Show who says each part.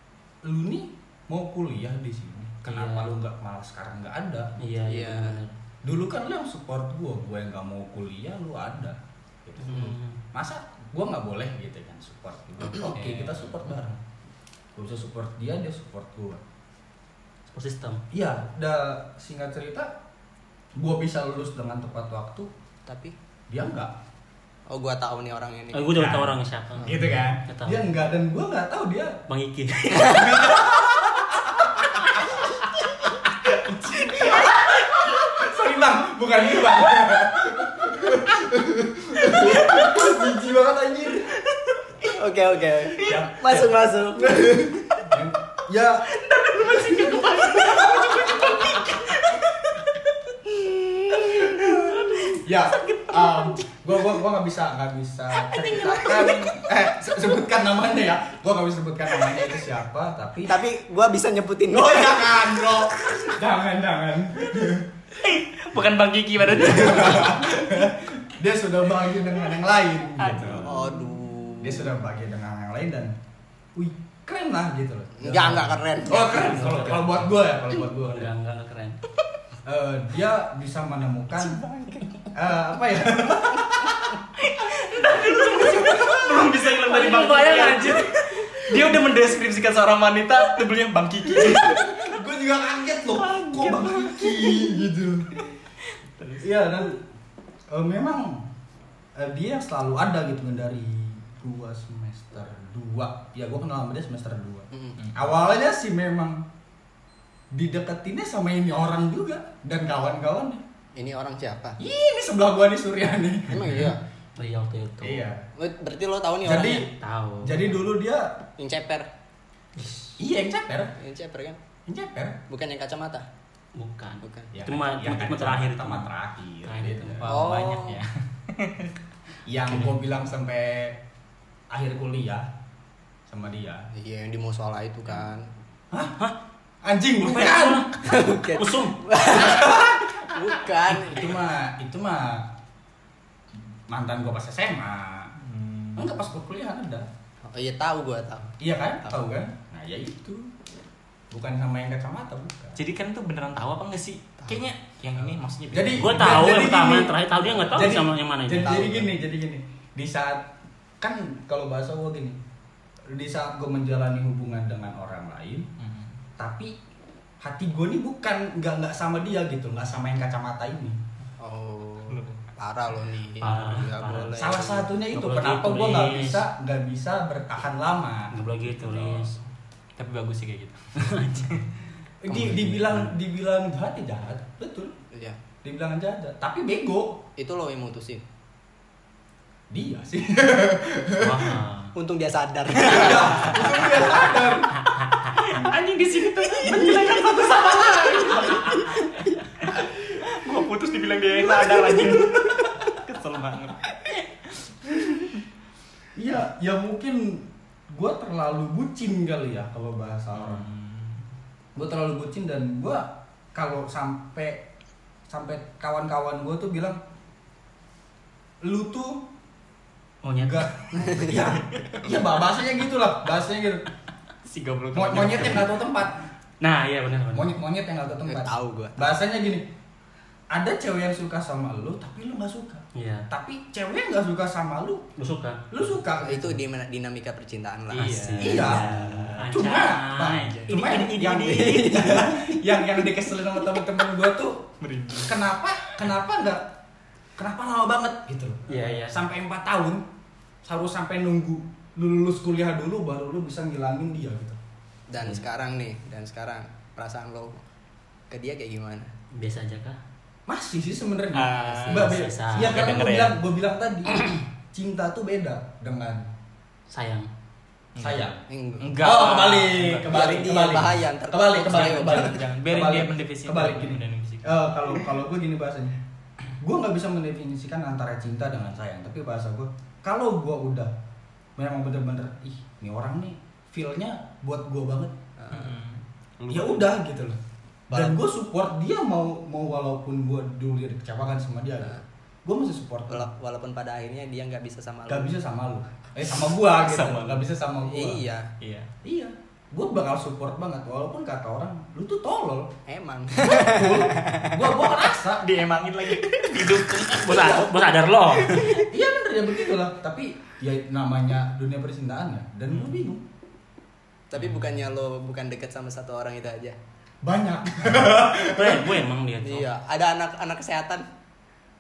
Speaker 1: lu nih mau kuliah di sini kenapa
Speaker 2: Iya.
Speaker 1: lu nggak malah sekarang nggak ada
Speaker 2: Iya, iya.
Speaker 3: Iya.
Speaker 2: benar.
Speaker 1: dulu kan lu yang support gue gue yang nggak mau kuliah lu ada gitu.
Speaker 2: Hmm.
Speaker 1: masa gue nggak boleh gitu kan support gitu. oke kita support bareng gue bisa support dia dia support gue
Speaker 2: Support system.
Speaker 1: Iya, da singkat cerita, gua bisa lulus dengan tepat waktu,
Speaker 3: Tapi
Speaker 1: dia enggak.
Speaker 3: oh gua tahu nih orang ini.
Speaker 2: Eh, gue udah tau orangnya siapa.
Speaker 1: Iya. Gitu kan?
Speaker 2: Nggak tahu.
Speaker 1: Dia enggak dan gua nggak tahu dia.
Speaker 2: Bang Iki.
Speaker 1: Sorry bang, bukan dia bang. Jijik banget anjir.
Speaker 3: Oke oke.
Speaker 1: Ya,
Speaker 3: Masuk masuk.
Speaker 1: ya. Ya, um, gua gua gua nggak bisa nggak bisa ceritakan eh se- sebutkan namanya ya. Gua nggak bisa sebutkan namanya itu siapa, tapi
Speaker 3: Tapi gua bisa nyebutin.
Speaker 1: Oh jangan bro Jangan jangan
Speaker 4: Bukan Bang Kiki pada
Speaker 1: Dia sudah bahagia dengan yang lain gitu
Speaker 3: Aduh.
Speaker 1: Dia sudah bahagia dengan yang lain dan Wih keren lah gitu loh
Speaker 3: Enggak enggak Iya. keren.
Speaker 1: Oh keren kalau kalau buat gue ya kalau buat gue
Speaker 2: Enggak, enggak, enggak keren.
Speaker 1: Eh, Dia bisa menemukan eh, Apa ya
Speaker 4: belum bisa hilang dari Bang Kiki
Speaker 2: Bayang, anjir.
Speaker 4: Dia udah mendeskripsikan seorang wanita tebelnya Bang Kiki.
Speaker 1: Gue juga kaget loh Kok Bang Kiki gitu Iya dan eh, Memang eh, Dia selalu ada gitu dari dua semester dua ya gue kenal sama dia semester dua
Speaker 3: Mm.
Speaker 1: awalnya sih memang dideketinnya sama ini orang juga dan kawan-kawannya
Speaker 3: Ini orang siapa?
Speaker 1: Ih, ini sebelah gua nih Surya nih
Speaker 3: Emang iya.
Speaker 2: Iya, waktu itu.
Speaker 1: iya
Speaker 3: Lu- Berarti lo tahu
Speaker 1: jadi
Speaker 3: nih orangnya.
Speaker 2: Tahu.
Speaker 1: jadi dulu dia
Speaker 3: Yang ceper.
Speaker 1: iya yang ceper
Speaker 3: Yang ceper kan?
Speaker 1: yang ceper
Speaker 3: Bukan yang kacamata.
Speaker 2: bukan.
Speaker 3: Bukan.
Speaker 1: Ya,
Speaker 2: Cuma
Speaker 1: ya,
Speaker 2: cuma
Speaker 1: kan,
Speaker 2: cuma terakhir itu.
Speaker 1: cuma terakhir,
Speaker 2: Terakhir
Speaker 1: gitu.
Speaker 2: itu. Pak.
Speaker 3: Oh.
Speaker 2: Banyak ya.
Speaker 1: yang gua bilang sampai akhir kuliah sama dia
Speaker 3: Iya yang di musola itu kan.
Speaker 1: anjing bukan
Speaker 3: Bukan.
Speaker 2: Usum.
Speaker 3: Bukan.
Speaker 1: itu mah itu mah mantan gua pas SMA enggak pas gua kuliah ada
Speaker 3: Oh iya tahu gua tahu.
Speaker 1: Iya kan? Tahu kan? Nah, ya itu. Bukan sama yang kacamata, bukan.
Speaker 4: Jadi kan tuh beneran tahu apa enggak sih? Kayaknya yang ini maksudnya beda.
Speaker 1: Jadi
Speaker 2: Gue tahu
Speaker 1: jadi
Speaker 2: yang pertama,
Speaker 1: gini.
Speaker 2: yang terakhir tahu dia nggak tahu sama yang mana
Speaker 1: Jadi,
Speaker 2: itu.
Speaker 1: jadi
Speaker 3: Tahu.
Speaker 1: gini, jadi gini. Di saat kan kalau bahasa gua gini, di saat gue menjalani hubungan dengan orang lain,
Speaker 4: Hmm.
Speaker 1: tapi hati gue nih bukan nggak nggak sama dia gitu, nggak sama yang kacamata ini.
Speaker 3: Oh. Parah lo nih.
Speaker 2: Parah,
Speaker 3: Nggak
Speaker 2: parah.
Speaker 3: boleh.
Speaker 1: Salah satunya itu
Speaker 2: Nggak boleh
Speaker 1: kenapa
Speaker 2: gitu,
Speaker 1: gue nggak
Speaker 2: Riz.
Speaker 1: bisa nggak bisa bertahan lama.
Speaker 2: Nggak boleh gitu, Riz.
Speaker 4: Tapi bagus sih kayak gitu.
Speaker 2: Oh, iya.
Speaker 1: Di, dibilang dibilang jahat ya jahat, betul.
Speaker 3: Iya.
Speaker 1: Dibilang jahat, jahat. tapi bego
Speaker 3: Itu lo yang mutusin.
Speaker 1: dia sih.
Speaker 2: Wah.
Speaker 3: Untung dia sadar.
Speaker 4: Anjing di sini tuh menjelekan satu sama lain. Gua putus dibilang dia yang sadar anjing. Kesel banget.
Speaker 1: Iya, ya mungkin gue terlalu bucin kali ya kalau bahasa orang. Gue terlalu bucin dan gue kalau sampai sampai kawan-kawan gue tuh bilang lu tuh
Speaker 2: Monyet.
Speaker 1: enggak ya ya bah- bahasanya gitu lah bahasanya gitu
Speaker 4: Si goblok.
Speaker 1: Mo- monyet yang nggak tahu tempat
Speaker 2: Nah, iya benar benar.
Speaker 1: monyet monyet yang nggak tahu tempat
Speaker 3: Tahu gua.
Speaker 1: bahasanya gini ada cewek yang suka sama lu tapi lu nggak suka
Speaker 2: Iya.
Speaker 1: tapi cewek yang nggak suka sama lu
Speaker 2: Lu suka?
Speaker 1: lu suka
Speaker 3: Itu di mana- dinamika percintaan lah.
Speaker 1: Iya. Cuma, Bang,
Speaker 2: Anjay.
Speaker 1: cuma yang,
Speaker 4: ini,
Speaker 1: yang, yang yang dikeselin sama temen-temen gue tuh
Speaker 4: merinding.
Speaker 1: kenapa kenapa nggak kenapa lama banget gitu loh.
Speaker 2: Iya, iya.
Speaker 1: Sampai empat tahun harus sampai nunggu lu lulus kuliah dulu baru lu bisa ngilangin dia gitu.
Speaker 3: Dan sekarang nih, dan sekarang perasaan lo ke dia kayak gimana?
Speaker 2: Biasa aja kah?
Speaker 1: Masih sih sebenarnya.
Speaker 4: Ah,
Speaker 1: Mbak,
Speaker 2: masih
Speaker 1: Be-
Speaker 2: sama.
Speaker 1: ya karena gue
Speaker 4: Kedengeran.
Speaker 1: bilang gue bilang tadi cinta tuh beda dengan
Speaker 2: Sayang.
Speaker 4: Iya.
Speaker 1: sayang.
Speaker 3: Enggak.
Speaker 4: Enggak. Iya,
Speaker 1: Oh, kebalik, kebalik,
Speaker 3: Biarin dia
Speaker 1: kebalik.
Speaker 3: bahaya, ntar
Speaker 1: Kebalik, kebalik,
Speaker 3: serius.
Speaker 1: kebalik.
Speaker 4: Jangan, biarin
Speaker 1: Kebalik,
Speaker 4: dia mendefinisikan.
Speaker 1: Kebalik gini.
Speaker 4: Mendefinisikan.
Speaker 1: Eh, kalau kalau gue gini bahasanya. Gue nggak bisa mendefinisikan antara cinta dengan sayang, tapi bahasa gue kalau gue udah memang bener-bener ih,
Speaker 3: Eh,
Speaker 1: ini orang nih feel-nya buat gue banget.
Speaker 4: Hmm.
Speaker 1: Ya udah gitu loh. dan gue support dia mau mau walaupun gue dulu dia dikecewakan sama dia gitu. gue masih support
Speaker 3: Wala- walaupun pada akhirnya dia nggak bisa sama
Speaker 1: gak
Speaker 3: lu
Speaker 1: bisa sama lu eh sama gua gitu
Speaker 4: Sama lu.
Speaker 1: gak bisa sama gua
Speaker 3: iya
Speaker 4: Iya.
Speaker 1: iya gua bakal support banget walaupun kata orang lu tuh tolol
Speaker 3: emang
Speaker 1: Betul. gua gua ngerasa
Speaker 4: Diemangin lagi hidup.
Speaker 2: Bos, Ad- bos sadar lo.
Speaker 1: iya bener ya begitulah tapi ya namanya dunia percintaan ya dan gua bingung
Speaker 3: tapi bukannya lo bukan deket sama satu orang itu aja
Speaker 1: banyak
Speaker 2: Bre, gue emang dia tuh.
Speaker 3: iya ada anak anak kesehatan